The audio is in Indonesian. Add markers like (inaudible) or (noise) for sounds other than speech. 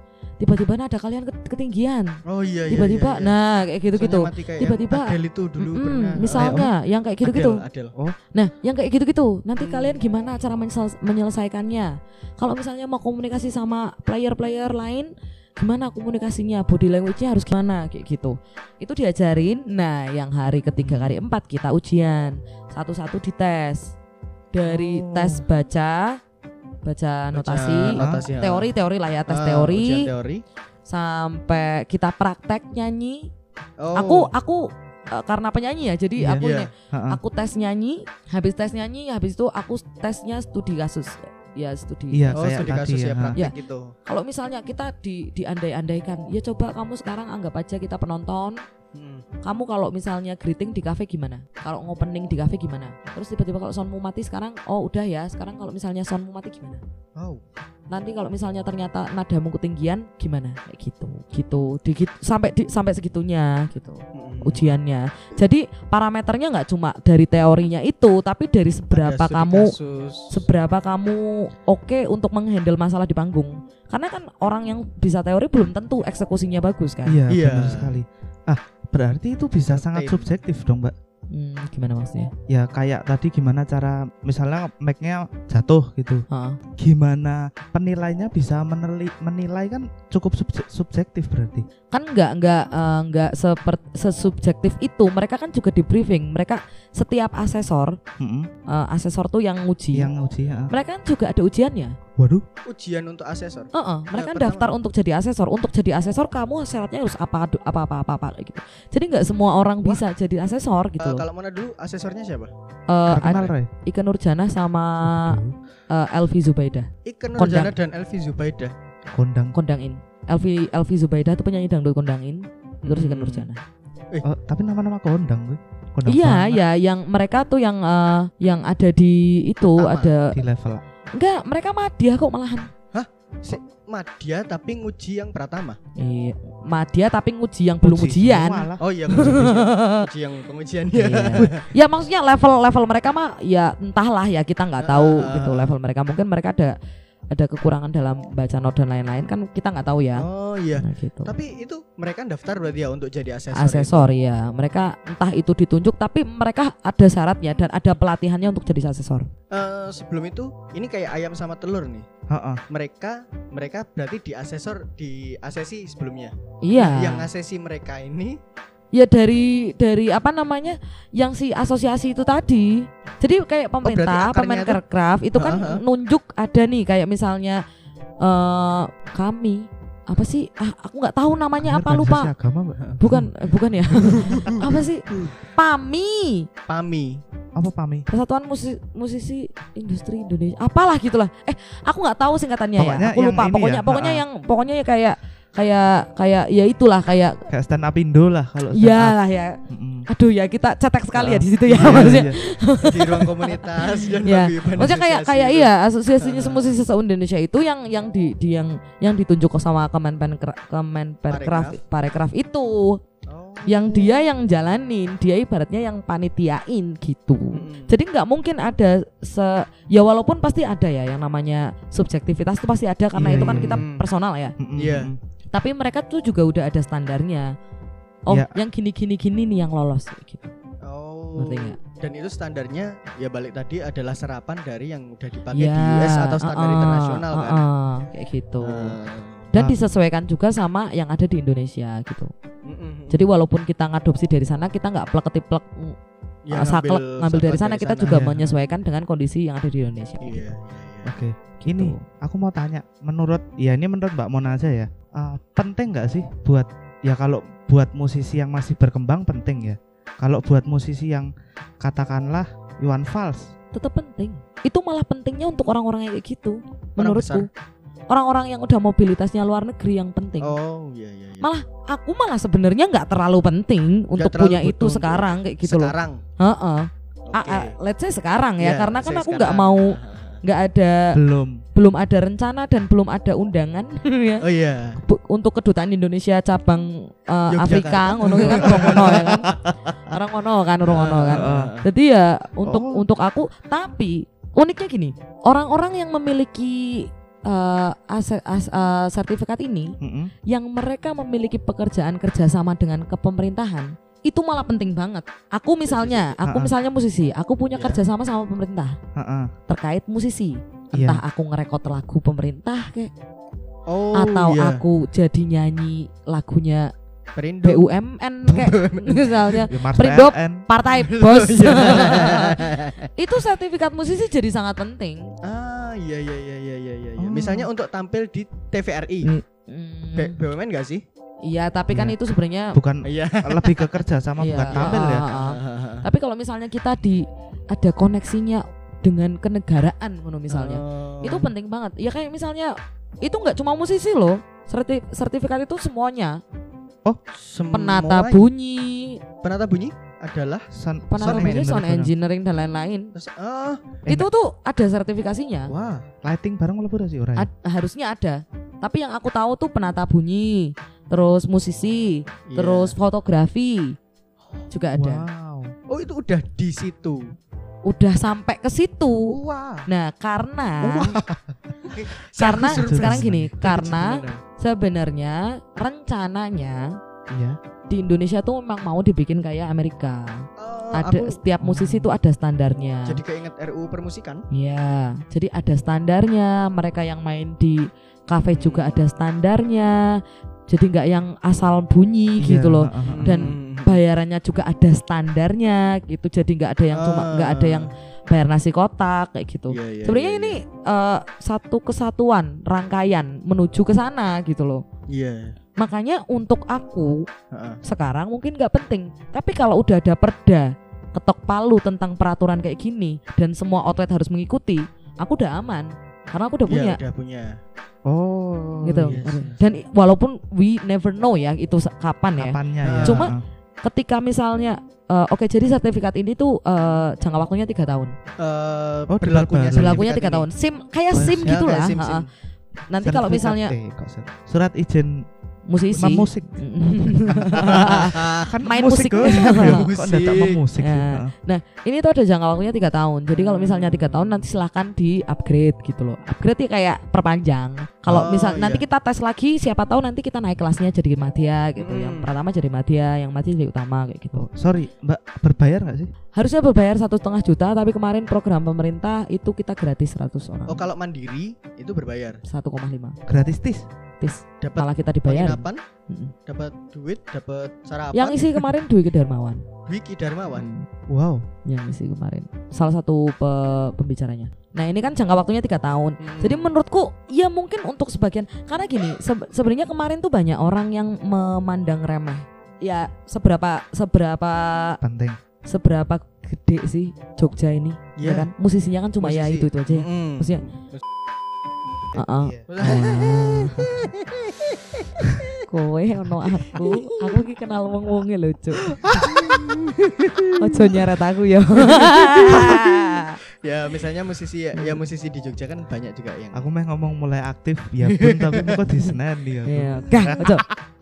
tiba-tiba nada kalian ke- ketinggian Oh iya iya. tiba-tiba iya, iya. nah kayak gitu-gitu Soalnya mati kayak Tiba-tiba, Adele itu dulu Mm-mm, pernah. misalnya yang kayak gitu-gitu Adele, Adele. Nah, yang kayak gitu-gitu, nanti Hmm. kalian gimana cara menyel- menyelesaikannya? Kalau misalnya mau komunikasi sama player-player lain, gimana komunikasinya? Body language-nya harus gimana? Kayak gitu. Itu diajarin. Nah, yang hari ketiga, hari empat kita ujian, satu-satu dites. Dari Oh. tes baca, baca notasi, notasi, ah. teori-teori lah ya, tes Ah, ujian teori, teori. sampai kita praktek nyanyi. Oh. Aku, aku eh, karena penyanyi ya, jadi Iya. aku Iya. ini- aku tes nyanyi habis tes nyanyi habis itu aku tesnya studi kasus ya studi Iya, Oh, kayak studi tadi kasus ya. ya, ha. praktik gitu. kalau misalnya kita di diandai-andaikan ya coba kamu sekarang anggap aja kita penonton Hmm. kamu kalau misalnya greeting di kafe gimana kalau ngopening di kafe gimana terus tiba-tiba kalau soundmu mati sekarang oh udah ya sekarang kalau misalnya soundmu mati gimana Wow. nanti kalau misalnya ternyata nadamu ketinggian gimana kayak gitu gitu di, gitu- sampai di, sampai segitunya gitu Mm-mm. ujiannya jadi parameternya nggak cuma dari teorinya itu tapi dari Ada seberapa studi kamu kasus. seberapa kamu oke untuk menghandle masalah di panggung karena kan orang yang bisa teori belum tentu eksekusinya bagus kan Iya, Iya. benar sekali. Ah, berarti itu bisa sangat Tim. subjektif dong, Mbak. Hmm, gimana maksudnya Ya kayak tadi gimana cara misalnya mic-nya jatuh gitu. Heeh. Gimana penilainya bisa meneli- menilai kan cukup subje- subjektif berarti. kan nggak nggak eh, nggak seper- sesubjektif itu mereka kan juga di briefing mereka setiap asesor Heeh. eh, asesor tuh yang nguji Yang uji, ha. mereka kan juga ada ujiannya Waduh. Eh, ujian untuk asesor. Heeh, mereka pertama- daftar untuk jadi asesor. Untuk jadi asesor kamu syaratnya harus apa adu- apa apa apa, apa gitu. Jadi nggak semua orang bisa jadi asesor gitu. Eh, loh. kalau mana dulu asesornya siapa? Eh, terkenal, ada Roy. Ika Nurjanah sama eh, Elvi Zubaidah, Iken Kondang. Nurjana dan Elvi Zubaidah. Kondang. Kondangin. Elvi Elvi Zubaidah itu penyanyi dangdut Kondangin. Terus Ika Hmm. Nurjanah. Oh, tapi nama-nama kondang gue. Kondang Iya, banget ya yang mereka tuh yang eh, yang ada di itu Utama. ada Di level enggak, mereka Madya kok malahan. Madya tapi nguji yang pertama. Iya, Madya tapi nguji yang belum ujian. Walah. Oh iya, (laughs) nguji yang pengujian ya. Iya. (laughs) ya maksudnya level level mereka mah ya entahlah ya kita nggak tahu Ah. gitu level mereka mungkin mereka ada ada kekurangan dalam baca not dan lain-lain kan kita nggak tahu ya Oh iya. Nah, gitu Tapi itu mereka daftar berarti ya untuk jadi asesor. asesor ya mereka entah itu ditunjuk tapi mereka ada syaratnya dan ada pelatihannya untuk jadi asesor Eh, sebelum itu ini kayak ayam sama telur nih. Heeh. Mereka mereka berarti di asesor di asesi sebelumnya. Yang iya asesi mereka ini ya dari dari apa namanya yang si asosiasi itu tadi jadi kayak Oh, pemerintah berarti akarnya pemen Kerkraf itu kan Ha-ha. nunjuk ada nih kayak misalnya eh kami apa sih ah, aku nggak tahu namanya apa Organisasi lupa agama, Mbak. (laughs) (laughs) bukan eh, bukan ya apa sih pami PAMI. apa pami? Persatuan Musi- musisi, industri Indonesia. Apalah gitulah. Eh, aku nggak tahu singkatannya Pokoknya ya. Aku yang lupa. ini Pokoknya ya, pokoknya ha-ha. yang pokoknya ya kayak kayak kayak ya itulah kayak Kayak stand up Indo lah kalau stand ya up. lah ya. Mm-mm. (laughs) Aduh ya kita cetek sekali ya Ha. di situ ya Iya, maksudnya. iya. di (laughs) ruang komunitas dan Iya. paguyuban Maksudnya kayak asosiasi kayak itu. iya asosiasinya Ha-ha. semua musisi se Indonesia itu yang yang di, di yang yang ditunjuk sama Kemenpen Kemenparekraf Parekraf Hmm. itu Oh. yang dia yang jalanin dia ibaratnya yang panitiain gitu Mm-mm. jadi nggak mungkin ada se ya walaupun pasti ada ya yang namanya subjektivitas itu pasti ada karena Iya, itu kan iya. kita Hmm. personal ya Mm-mm. Iya. tapi mereka tuh juga udah ada standarnya oh Iya. yang gini gini gini nih yang lolos gitu Oh. Ngerti nggak? Dan itu standarnya ya balik tadi adalah serapan dari yang udah dipakai Ya, di US atau standar uh-uh, internasional kan. uh-uh, kayak gitu Ah. dan Ah. disesuaikan juga sama yang ada di Indonesia gitu Mm-mm. jadi walaupun kita ngadopsi dari sana kita nggak plek ketiplek Ya, saklek ngambil, dari sana kita juga Iya. menyesuaikan dengan kondisi yang ada di Indonesia Iya, iya, iya. Oke. Ini aku mau tanya, menurut ya ini menurut Mbak Mona aja ya, eh, penting nggak sih buat ya kalau buat musisi yang masih berkembang penting ya. Kalau buat musisi yang katakanlah Iwan Fals, tetap penting. Itu malah pentingnya untuk orang-orang yang kayak gitu Orang menurutku. Orang-orang yang udah mobilitasnya luar negeri yang penting. Oh, iya iya iya. Malah Aku malah sebenarnya nggak terlalu penting untuk terlalu punya butuh itu untuk sekarang kayak gitu loh. sekarang. Heeh. Oke. Ah, ah, let's say sekarang ya, Iya, karena kan saya aku nggak sekarang. mau Ah, nggak ada belum. belum ada rencana dan belum ada undangan (laughs) ya ah. Oh iya. Bu- untuk kedutaan Indonesia cabang eh, Yogyakarta. Afrika ngono kan orang ngono ya kan. Orang ngono kan, orang ngono kan. Ah. Jadi ya untuk Oh. untuk aku tapi uniknya gini, orang-orang yang memiliki eh, ase- as- eh, sertifikat ini Mm-mm. yang mereka memiliki pekerjaan kerjasama dengan kepemerintahan itu malah penting banget. Aku misalnya, Ah, aku ah. misalnya musisi, aku punya Iya. kerjasama sama pemerintah Ha-ha. terkait musisi. Iya. Entah aku ngerekod lagu pemerintah kayak Oh, atau iya. aku jadi nyanyi lagunya Perindo. BUMN kayak misalnya Ya, Mars Perindo- PLN. partai bos. Iya. (laughs) itu sertifikat musisi jadi sangat penting. ah, iya iya iya iya iya iya. iya. Oh. Misalnya untuk tampil di TVRI. Hmm. B- BUMN enggak sih? Iya, tapi kan Iya. itu sebenarnya (laughs) bukan Iya. lebih ke kerja sama Iya, bukan tampil ya. ah, ah, ah. Tapi kalau misalnya kita di ada koneksinya dengan kenegaraan ngono (laughs) misalnya. Oh. Itu penting banget. Ya kayak misalnya itu nggak cuma musisi loh. Serti- sertifikat itu semuanya. Semua- Penata bunyi, penata bunyi adalah Son- penata sound bunyi, engineer sound bareng. engineering dan lain-lain. ah, Enak. Itu tuh ada sertifikasinya. wah. iya. Lighting bareng mlebu ora sih ora ya? Ad- harusnya ada. Tapi yang aku tahu tuh penata bunyi, terus musisi, Iya. terus fotografi juga ada. Wow. Iya. Oh, itu udah di situ. Udah sampai ke situ. Wah. Nah, karena karena Karena sekarang gini, karena sebenarnya rencananya Iya. di Indonesia tuh memang mau dibikin kayak Amerika. ada ada setiap musisi tuh ada Eh, standarnya. Oh, jadi keinget RUU permusikan. ya, jadi ada standarnya. Mereka yang main di kafe juga ada standarnya. Jadi nggak yang asal bunyi gitu Iya, loh. ha-ha. Dan Hmm. Bayarannya juga ada standarnya gitu. Jadi nggak ada yang cuma Ah. nggak ada yang bayar nasi kotak kayak gitu. Iya, iya, Sebenarnya iya, ini eh, satu kesatuan rangkaian menuju ke sana gitu loh. Iya. Makanya untuk aku Heeh. sekarang mungkin nggak penting, tapi kalau udah ada perda ketok palu tentang peraturan kayak gini dan semua outlet harus mengikuti, aku udah aman karena aku udah Iya, punya udah punya. Oh. gitu. yes, yes. Dan i- walaupun we never know ya itu sa- kapan ya. Kapannya ya? Cuma, ha-ha. Ketika misalnya eh, oke jadi sertifikat ini tuh eh, jangka waktunya tiga tahun, Eh, Oh, berlakunya diperbarui. berlakunya tiga sertifikat tahun. ini. SIM kayak Oh, SIM Ya, kayak gitulah. SIM, ha-ha. SIM. Nanti kalau Sertifikat- misalnya eh, kok ser- surat izin musisi (laughs) memusik Ah, kan Main musik. (laughs) kok. kok Musik. mendadak memusik Ya. Ha-ha. ini tuh ada jangka waktunya tiga tahun jadi kalau misalnya Hmm. tiga tahun nanti silahkan di upgrade gitu loh upgrade ya kayak perpanjang kalau Oh, misal nanti iya. kita tes lagi siapa tahu nanti kita naik kelasnya jadi madya gitu Hmm. yang pertama jadi madya yang madya jadi utama kayak gitu Oh, sorry mbak berbayar nggak sih harusnya berbayar satu setengah juta tapi kemarin program pemerintah itu kita gratis 100 orang Oh, kalau mandiri itu berbayar. 1,5 gratis tis tis Dapat malah kita dibayar penginapan, Mm-mm. dapat duit, dapat sarapan. yang isi kemarin Dwi Darmawan Wiki Darmawan. wow yang isi kemarin salah satu pe- pembicaranya nah ini kan jangka waktunya tiga tahun Hmm. Jadi menurutku ya mungkin untuk sebagian karena gini seb- sebenarnya kemarin tuh banyak orang yang memandang remeh ya seberapa seberapa penting seberapa gede sih Jogja ini Iya. ya kan musisinya kan cuma ya Musisi. itu itu aja ya Mm-mm. maksudnya Heeh. Iya. Wah. Hmm. (laughs) kowe ono aku aku ki kenal wong wonge lho (laughs) cuk ojo nyaret aku ya (laughs) ya misalnya musisi ya, ya musisi di Jogja kan banyak juga yang aku meh ngomong mulai aktif ya pun tapi kok di Senen ya aku. ya gah ojo